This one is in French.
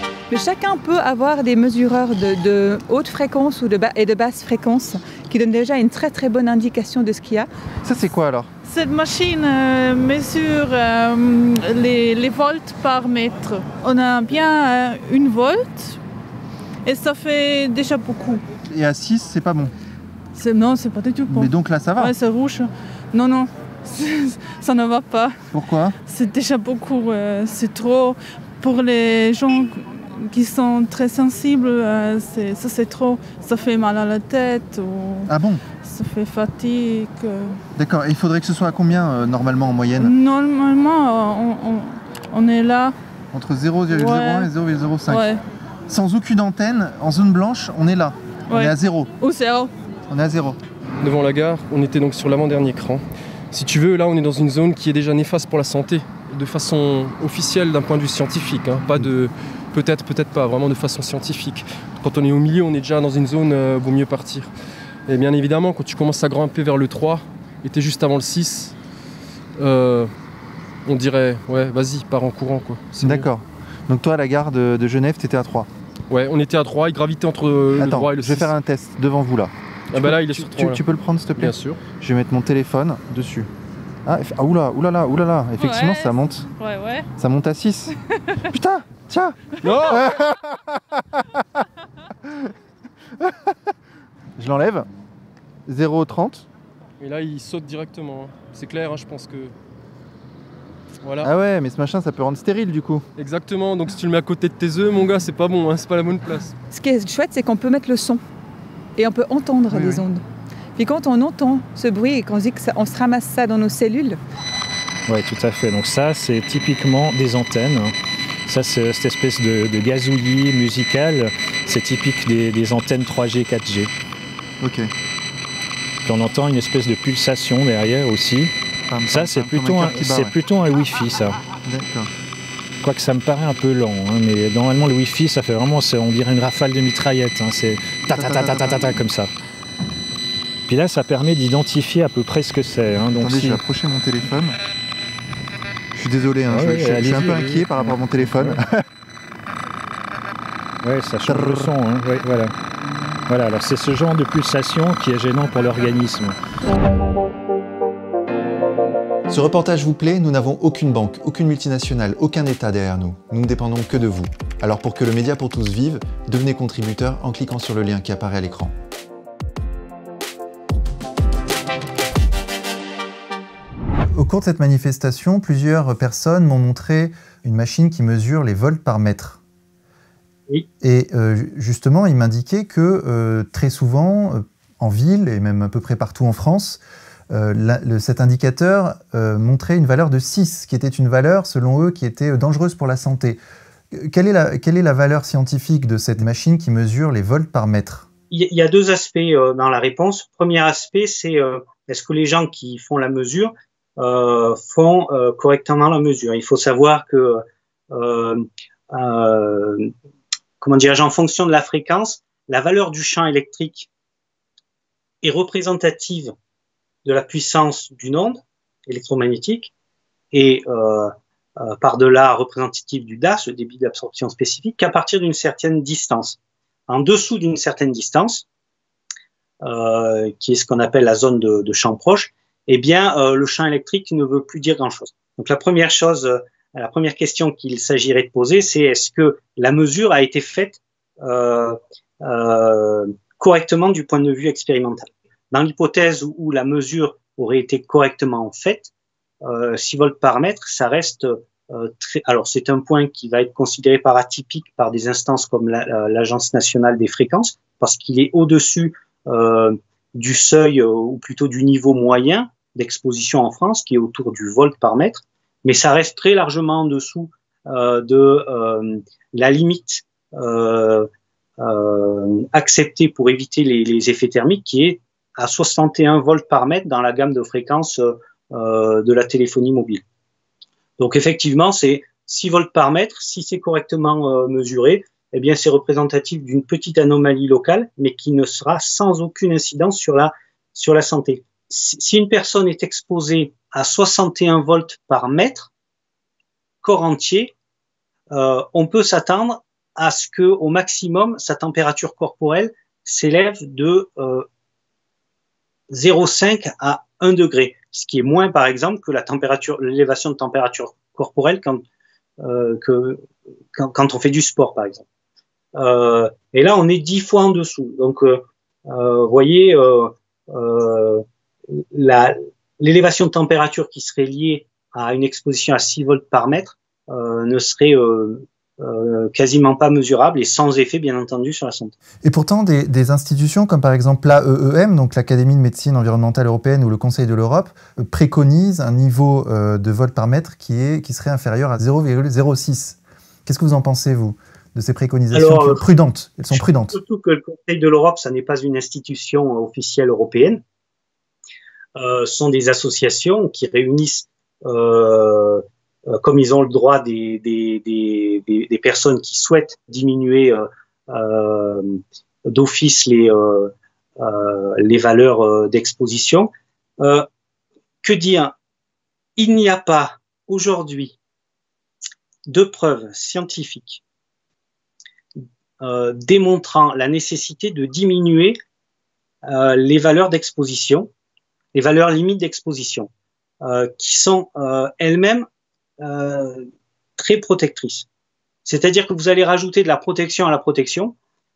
Mais chacun peut avoir des mesureurs de, haute fréquence ou de et de basse fréquence qui donnent déjà une très très bonne indication de ce qu'il y a. Ça c'est quoi alors? Cette machine euh, mesure euh, les, volts par mètre. On a bien euh, une volt et ça fait déjà beaucoup. Et à 6 c'est pas bon? Non c'est pas du tout bon. Mais donc là ça va? Ouais c'est rouge. Non non. ça ne va pas. Pourquoi? C'est déjà beaucoup, c'est trop. Pour les gens qui sont très sensibles, euh, ça c'est trop, ça fait mal à la tête ou ah bon ça fait fatigue. D'accord, et il faudrait que ce soit à combien euh, normalement en moyenne Normalement, on, est là. Entre 0,01 et 0,05 Sans aucune antenne, en zone blanche, on est là. On est à zéro. Ou zéro. On est à zéro. Devant la gare, on était donc sur l'avant-dernier cran. Si tu veux, là on est dans une zone qui est déjà néfaste pour la santé, de façon officielle d'un point de vue scientifique, hein. pas de Peut-être, peut-être pas, vraiment de façon scientifique. Quand on est au milieu, on est déjà dans une zone, euh, vaut mieux partir. Et bien évidemment, quand tu commences à grimper vers le 3, et tu es juste avant le 6, euh, on dirait, ouais, vas-y, pars en courant. quoi. D'accord. Donc toi, à la gare de, Genève, tu étais à 3 Ouais, on était à 3, il gravitait entre le 3 et le 6. je vais faire un test devant vous là. Ah bah là, il est sur 3. Tu, peux le prendre, s'il te plaît Bien sûr. Je vais mettre mon téléphone dessus. Ah, ah oula, oulala, oulala, effectivement, ça monte. Ouais, ouais. Ça monte à 6. Putain Tiens Non Je l'enlève. 0,30. Et là, il saute directement. C'est clair, hein, je pense que. Voilà. Ah ouais, mais ce machin, ça peut rendre stérile du coup. Exactement, donc si tu le mets à côté de tes œufs, mon gars, c'est pas bon, hein, c'est pas la bonne place. Ce qui est chouette, c'est qu'on peut mettre le son et on peut entendre les ondes. Puis quand on entend ce bruit et qu'on dit qu'on se ramasse ça dans nos cellules. Oui, tout à fait. Donc ça, c'est typiquement des antennes. Ça, c'est cette espèce de, gazouillis musical, c'est typique des, antennes 3G, 4G. Ok. on entend une espèce de pulsation derrière aussi. ça, c'est plutôt, un, plutôt un Wi-Fi, ça. D'accord. Quoique ça me paraît un peu lent, hein, mais normalement le Wi-Fi, ça fait vraiment, on dirait une rafale de mitraillette. Hein, c'est ta ta ta ta ta ta comme ça. Puis là, ça permet d'identifier à peu près ce que c'est. Hein, donc Attendez, je vais approcher mon téléphone. Je suis désolé, hein, je, suis un peu inquiet par rapport à mon téléphone. Ouais, ça change le son. Hein, voilà. Voilà, alors c'est ce genre de pulsation qui est gênant pour l'organisme. Ce reportage vous plaît Nous n'avons aucune banque, aucune multinationale, aucun État derrière nous. Nous ne dépendons que de vous. Alors pour que le média pour tous vive, devenez contributeur en cliquant sur le lien qui apparaît à l'écran. Au cours de cette manifestation, plusieurs personnes m'ont montré une machine qui mesure les volts par mètre. Et euh, justement, ils m'indiquaient que euh, très souvent, euh, en ville et même à peu près partout en France, cet indicateur montrait une valeur de 6, qui était une valeur, selon eux, qui était dangereuse pour la santé. Quelle est la, quelle est la valeur scientifique de cette machine qui mesure les volts par mètre? Il y a deux aspects dans la réponse. Premier aspect, c'est est-ce que les gens qui font la mesure font correctement la mesure Il faut savoir que, comment dirais-je, en fonction de la fréquence, la valeur du champ électrique est représentative de la puissance d'une onde électromagnétique et euh, euh, par-delà représentative du DAS, le débit d'absorption spécifique, qu'à partir d'une certaine distance. En dessous d'une certaine distance, euh, qui est ce qu'on appelle la zone de champ proche, eh bien, euh, le champ électrique ne veut plus dire grand-chose. Donc la première chose, euh, la première question qu'il s'agirait de poser, c'est est-ce que la mesure a été faite euh, correctement du point de vue expérimental? Dans l'hypothèse où, la mesure aurait été correctement faite, euh, 6 volts par mètre, ça reste très. Alors c'est un point qui va être considéré par atypique par des instances comme l'Agence nationale des fréquences, parce qu'il est au-dessus du seuil ou plutôt du niveau moyen d'exposition en France, qui est autour du volt par mètre, mais ça reste très largement en dessous de la limite acceptée pour éviter les, effets thermiques, qui est à 61 volts par mètre dans la gamme de fréquences euh, de la téléphonie mobile. Donc effectivement, c'est 6 volts par mètre. Si c'est correctement euh, mesuré, eh bien c'est représentatif d'une petite anomalie locale, mais qui ne sera sans aucune incidence sur la sur la santé. Si une personne est exposée à 61 volts par mètre corps entier, euh, on peut s'attendre à ce que au maximum sa température corporelle s'élève de euh, 0,5 à 1 degré, ce qui est moins par exemple que la température, l'élévation de température corporelle quand, euh, que, quand, on fait du sport par exemple. Euh, et là, on est 10 fois en dessous. Donc, euh, euh vous voyez, euh, euh, l'élévation de température qui serait liée à une exposition à 6 volts par mètre ne serait euh, quasiment pas mesurable et sans effet, bien entendu, sur la santé. Et pourtant, des, des institutions comme par exemple l'AEEM, donc l'Académie de médecine environnementale européenne ou le Conseil de l'Europe, euh, préconisent un niveau euh, de volt par mètre qui, est, qui serait inférieur à 0,06. Qu'est-ce que vous en pensez, vous de ces préconisations Alors, prudentes? Elles sont prudentes. Surtout que le Conseil de l'Europe, ça n'est pas une institution officielle européenne. Euh, sont des associations qui réunissent euh, euh, comme ils ont le droit des, des, des, personnes qui souhaitent diminuer d'office les, les valeurs d'exposition. que dire? Il n'y a pas aujourd'hui de preuves scientifiques démontrant la nécessité de diminuer les valeurs d'exposition, les valeurs limites d'exposition, euh, qui sont elles-mêmes euh, très protectrice. C'est-à-dire que vous allez rajouter de la protection à la protection